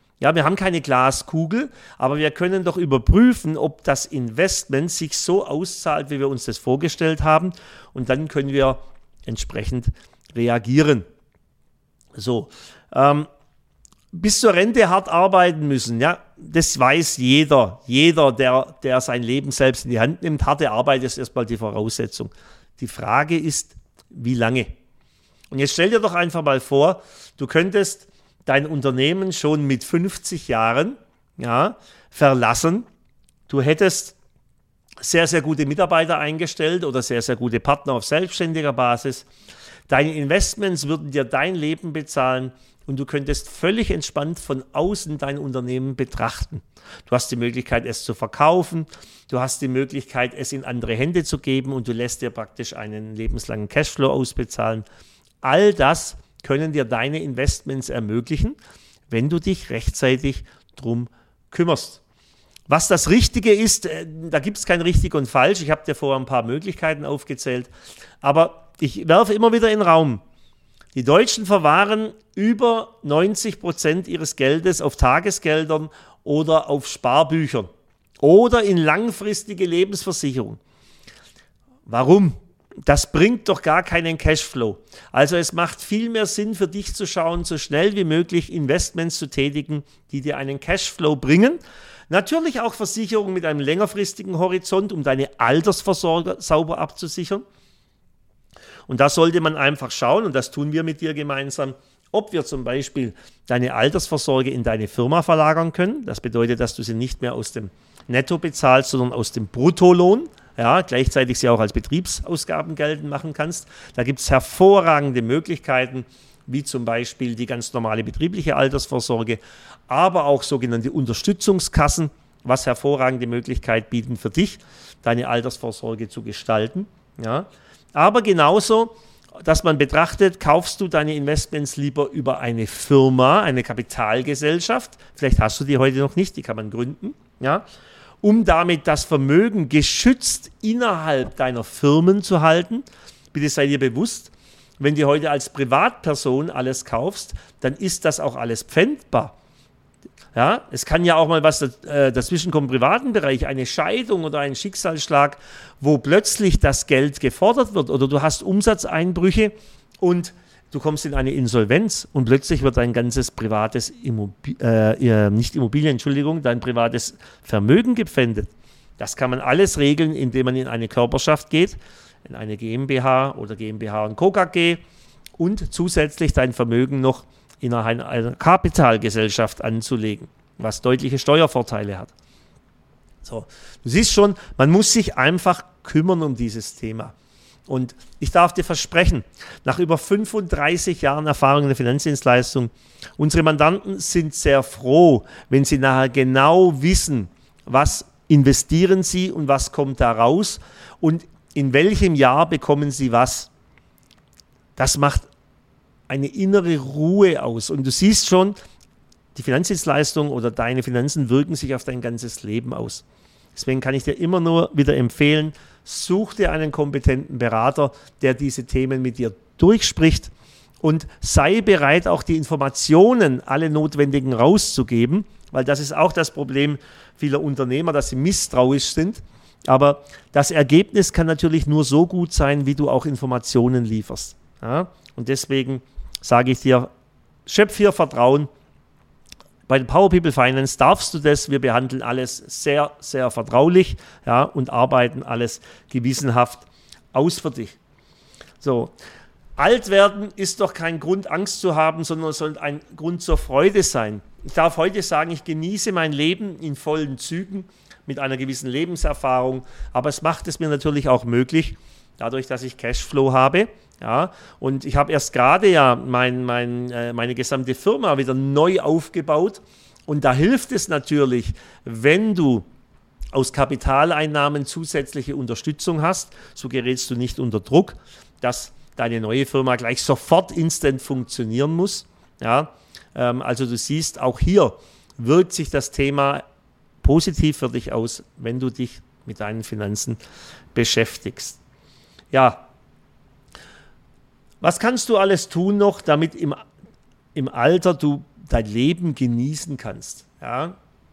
Ja, wir haben keine Glaskugel, aber wir können doch überprüfen, ob das Investment sich so auszahlt, wie wir uns das vorgestellt haben. Und dann können wir entsprechend reagieren. So, ähm, bis zur Rente hart arbeiten müssen, ja, das weiß jeder. Jeder, der, der sein Leben selbst in die Hand nimmt, harte Arbeit ist erstmal die Voraussetzung. Die Frage ist, wie lange? Und jetzt stell dir doch einfach mal vor, du könntest dein Unternehmen schon mit 50 Jahren ja, verlassen. Du hättest sehr, sehr gute Mitarbeiter eingestellt oder sehr, sehr gute Partner auf selbstständiger Basis. Deine Investments würden dir dein Leben bezahlen und du könntest völlig entspannt von außen dein Unternehmen betrachten. Du hast die Möglichkeit, es zu verkaufen, du hast die Möglichkeit, es in andere Hände zu geben und du lässt dir praktisch einen lebenslangen Cashflow ausbezahlen. All das können dir deine Investments ermöglichen, wenn du dich rechtzeitig drum kümmerst. Was das Richtige ist, äh, da gibt es kein richtig und falsch. Ich habe dir vorher ein paar Möglichkeiten aufgezählt. Aber ich werfe immer wieder in den Raum, die Deutschen verwahren über 90 Prozent ihres Geldes auf Tagesgeldern oder auf Sparbüchern oder in langfristige Lebensversicherung. Warum? Das bringt doch gar keinen Cashflow. Also es macht viel mehr Sinn für dich zu schauen, so schnell wie möglich Investments zu tätigen, die dir einen Cashflow bringen. Natürlich auch Versicherungen mit einem längerfristigen Horizont, um deine Altersversorger sauber abzusichern. Und da sollte man einfach schauen, und das tun wir mit dir gemeinsam, ob wir zum Beispiel deine Altersvorsorge in deine Firma verlagern können. Das bedeutet, dass du sie nicht mehr aus dem Netto bezahlst, sondern aus dem Bruttolohn. Ja, gleichzeitig sie auch als Betriebsausgaben geltend machen kannst. Da gibt es hervorragende Möglichkeiten, wie zum Beispiel die ganz normale betriebliche Altersvorsorge, aber auch sogenannte Unterstützungskassen, was hervorragende Möglichkeit bieten für dich, deine Altersvorsorge zu gestalten. Ja. Aber genauso, dass man betrachtet, kaufst du deine Investments lieber über eine Firma, eine Kapitalgesellschaft, vielleicht hast du die heute noch nicht, die kann man gründen, ja, um damit das Vermögen geschützt innerhalb deiner Firmen zu halten. Bitte sei dir bewusst, wenn du heute als Privatperson alles kaufst, dann ist das auch alles pfändbar. Ja, es kann ja auch mal was äh, dazwischen kommen im privaten Bereich, eine Scheidung oder ein Schicksalsschlag, wo plötzlich das Geld gefordert wird oder du hast Umsatzeinbrüche und du kommst in eine Insolvenz und plötzlich wird dein ganzes privates Immobil äh, nicht Immobilien, Entschuldigung, dein privates Vermögen gepfändet. Das kann man alles regeln, indem man in eine Körperschaft geht, in eine GmbH oder GmbH und Co. Und zusätzlich dein Vermögen noch innerhalb einer Kapitalgesellschaft anzulegen, was deutliche Steuervorteile hat. So, du siehst schon, man muss sich einfach kümmern um dieses Thema. Und ich darf dir versprechen, nach über 35 Jahren Erfahrung in der Finanzdienstleistung, unsere Mandanten sind sehr froh, wenn sie nachher genau wissen, was investieren sie und was kommt da raus und in welchem Jahr bekommen sie was. Das macht eine innere Ruhe aus. Und du siehst schon, die Finanzdienstleistung oder deine Finanzen wirken sich auf dein ganzes Leben aus. Deswegen kann ich dir immer nur wieder empfehlen, such dir einen kompetenten Berater, der diese Themen mit dir durchspricht und sei bereit, auch die Informationen, alle notwendigen rauszugeben, weil das ist auch das Problem vieler Unternehmer, dass sie misstrauisch sind. Aber das Ergebnis kann natürlich nur so gut sein, wie du auch Informationen lieferst. Ja? Und deswegen sage ich dir, schöpf hier Vertrauen. Bei den Power People Finance darfst du das. Wir behandeln alles sehr, sehr vertraulich ja, und arbeiten alles gewissenhaft aus für dich. So, alt werden ist doch kein Grund, Angst zu haben, sondern soll ein Grund zur Freude sein. Ich darf heute sagen, ich genieße mein Leben in vollen Zügen mit einer gewissen Lebenserfahrung, aber es macht es mir natürlich auch möglich, dadurch, dass ich Cashflow habe. Ja, und ich habe erst gerade ja mein, mein, äh, meine gesamte Firma wieder neu aufgebaut. Und da hilft es natürlich, wenn du aus Kapitaleinnahmen zusätzliche Unterstützung hast, so gerätst du nicht unter Druck, dass deine neue Firma gleich sofort instant funktionieren muss. Ja, ähm, also du siehst, auch hier wirkt sich das Thema positiv für dich aus, wenn du dich mit deinen Finanzen beschäftigst. Ja, was kannst du alles tun noch, damit im, im Alter du dein Leben genießen kannst? Ja,